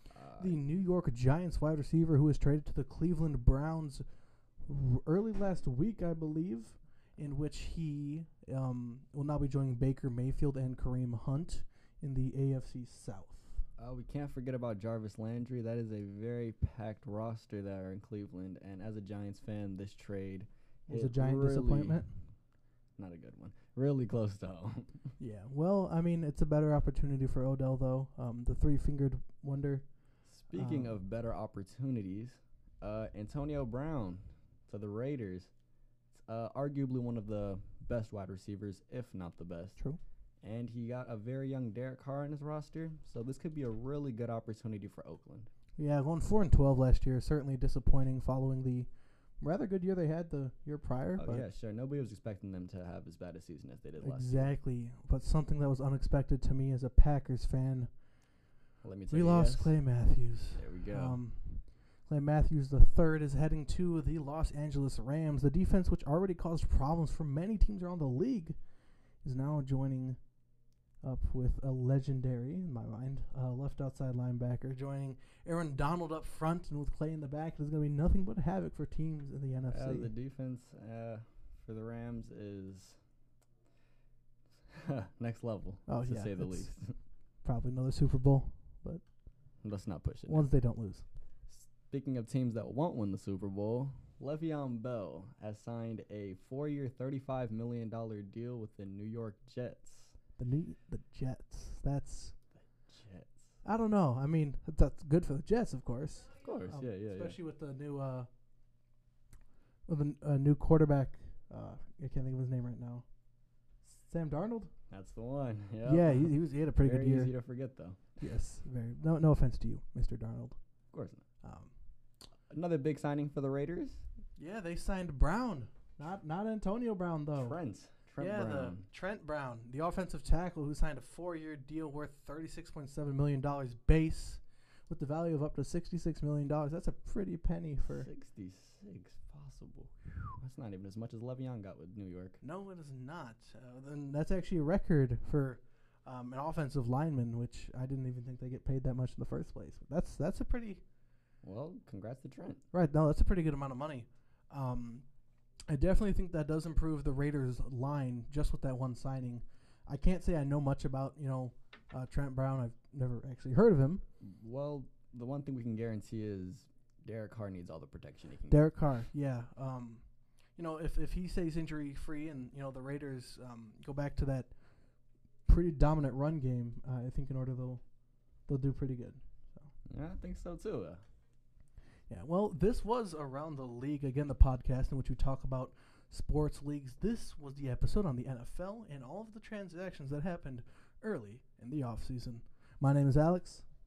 Uh, the New York Giants wide receiver who was traded to the Cleveland Browns r- early last week, I believe, in which he um, will now be joining Baker Mayfield and Kareem Hunt in the AFC South. uh, we can't forget about Jarvis Landry. That is a very packed roster that are in Cleveland. And as a Giants fan, this trade Was a hit giant really- disappointment. Not a good one. Really close to home. Yeah, well, I mean, it's a better opportunity for Odell though. Um, the three-fingered wonder. Speaking Um, of better opportunities, uh, Antonio Brown to the Raiders. Uh, arguably one of the best wide receivers, if not the best. True. And he got a very young Derek Carr in his roster, so this could be a really good opportunity for Oakland. Yeah, going four and twelve last year is certainly disappointing. Following the rather good year they had the year prior. Oh, but yeah, sure. Nobody was expecting them to have as bad a season as they did last year. Exactly. But something that was unexpected to me as a Packers fan, Let me tell we you. lost yes. Clay Matthews. There we go. Um, Clay Matthews the third is heading to the Los Angeles Rams. The defense, which already caused problems for many teams around the league, is now joining up with a legendary, in my mind, uh, left outside linebacker, joining Aaron Donald up front and with Clay in the back. There's going to be nothing but havoc for teams in the Uh, NFC. the defense uh, for the Rams is next level, Oh, to yeah, say the it's- least. Probably another Super Bowl Let's not push it. now. once they don't lose. Speaking of teams that won't win the Super Bowl, Le'Veon Bell has signed a four-year, $35 million deal with the New York Jets. The new the Jets. That's Jets. I don't know. I mean, that's good for the Jets, of course. Of course, Um, yeah, yeah, yeah. Especially with the new uh, with a n- a new quarterback. Uh, I can't think of his name right now. Sam Darnold. That's the one. Yeah, Yeah, he, he was. He had a pretty Very good year. easy to forget, though. Of Yes, very. No, no offense to you, Mr. Darnold. course Um, not. Another big signing for the Raiders. yeah, they signed Brown. Not not Antonio Brown though. Trent. Trent Oh. yeah, the Brown. Trent Brown, the offensive tackle who signed a four-year deal worth thirty-six point seven million dollars base, with the value of up to sixty-six million dollars. That's a pretty penny for. 66 possible. Whew, That's not even as much as Le'Veon got with New York. No, it is not. Uh, then that's actually a record for um, an offensive lineman, which I didn't even think they get paid that much in the first place. That's that's a pretty Well, congrats to Trent. right. No, that's a pretty good amount of money. Um, I definitely think that does improve the Raiders' line just with that one signing. I can't say I know much about you know uh, Trent Brown. I've never actually heard of him. Well, the one thing we can guarantee is Derek Carr needs all the protection he can get. Derek Carr, yeah. Um, you know, if, if he stays injury free and you know the Raiders um, go back to that pretty dominant run game, uh, I think in order they'll they'll do pretty good. Yeah, I think so too. Uh, Yeah. Well, this was around the league again, the podcast in which we talk about sports leagues. This was the episode on the NFL and all of the transactions that happened early in the off season. My name is Alex,